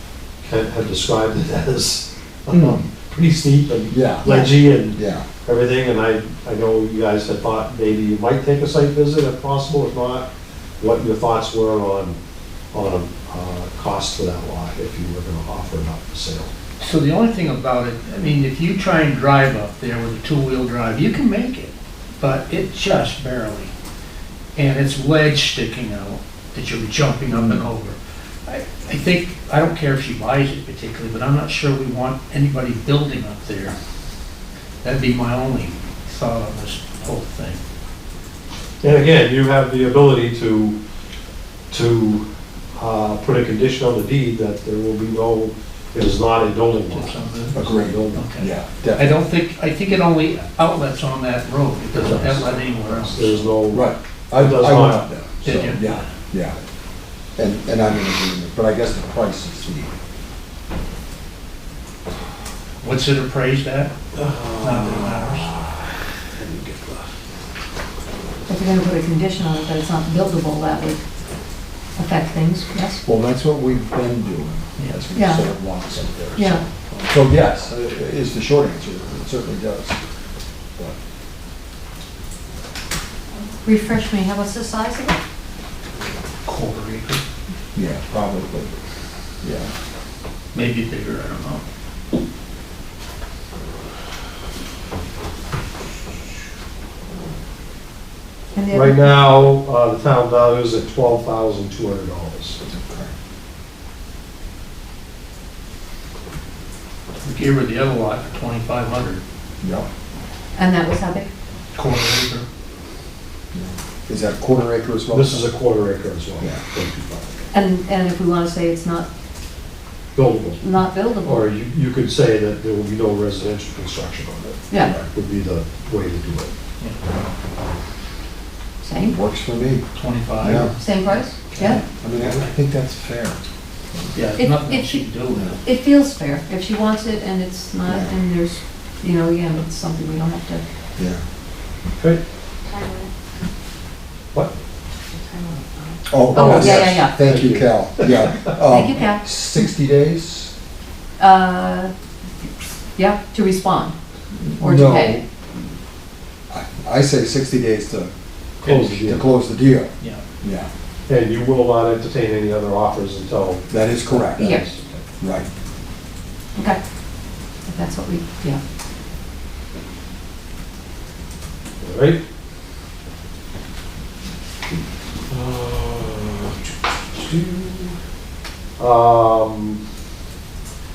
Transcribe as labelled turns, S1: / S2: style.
S1: had had described it as um, pretty steep and
S2: Hmm. Yeah.
S1: ledgy and
S2: Yeah,
S1: everything, and I, I know you guys had thought maybe you might take a site visit if possible, if not, what your thoughts were on, on, uh, cost for that lot, if you were gonna offer it up for sale.
S3: So the only thing about it, I mean, if you try and drive up there with a two-wheel drive, you can make it, but it just barely. And it's ledge sticking out that you're jumping up and over. I, I think, I don't care if she buys it particularly, but I'm not sure we want anybody building up there. That'd be my only thought on this whole thing.
S1: And again, you have the ability to, to, uh, put a condition on the deed that there will be no, it is not a building
S3: Is it
S1: lot.
S3: something?
S2: agreed.
S3: Okay.
S2: Yeah,
S3: I
S2: definitely.
S3: don't think, I think it only outlets on that road, it doesn't outlet anywhere else.
S1: There's no.
S2: Right. I, I
S1: It
S2: went
S1: does not.
S2: up there. so,
S3: Did you?
S2: Yeah, yeah. And, and I'm in agreement, but I guess the price is the,
S3: What's it appraised at? Not that it matters.
S4: If you're gonna put a condition on it that it's not buildable, that would affect things, yes?
S2: well, that's what we've been doing.
S3: Yeah.
S2: That's what
S4: Yeah.
S2: the sort of wants up there. so.
S4: Yeah,
S2: So yes, uh, is the short answer. It certainly does.
S4: refresh me, how what's the size of it?
S3: quarter acre,
S2: Yeah, probably. Yeah.
S3: maybe bigger, I don't know.
S4: And the
S1: Right
S4: other,
S1: now, uh, the town value is at twelve thousand two hundred dollars.
S2: Okay.
S3: We gave her the other lot for twenty-five hundred,
S2: Yeah.
S4: and that was how big?
S3: quarter acre.
S2: Is that a quarter acre as well?
S1: This is a quarter acre as well.
S2: Yeah.
S4: And, and if we wanna say it's not,
S1: Buildable,
S4: not
S1: or
S4: buildable,
S1: you, you could say that there will be no residential construction on it,
S4: yeah,
S1: would be the way to do it.
S4: same,
S2: Works for me.
S3: Twenty-five,
S2: Yeah.
S4: same price, yeah?
S2: I mean, I think that's fair.
S3: yeah, there's
S4: If-
S3: nothing
S4: if
S3: she can do with it.
S4: It feels fair, if she wants it and it's not, and there's, you know, again, it's something we don't have to,
S2: Yeah.
S1: Okay, What?
S2: Oh,
S4: Oh,
S2: yes.
S4: yeah, yeah, yeah.
S2: Thank you, Cal. Yeah.
S4: thank you, Cal.
S2: 60 days?
S4: Uh, yeah, to respond, or to
S2: No.
S4: pay.
S2: I- I say 60 days to,
S1: close the
S2: to
S1: deal.
S2: close the deal.
S3: Yeah.
S2: Yeah,
S1: And you will not entertain any other offers until.
S2: that is correct.
S4: Yeah.
S2: Right.
S4: Okay, if that's what we, yeah.
S1: All right? Uh, Um,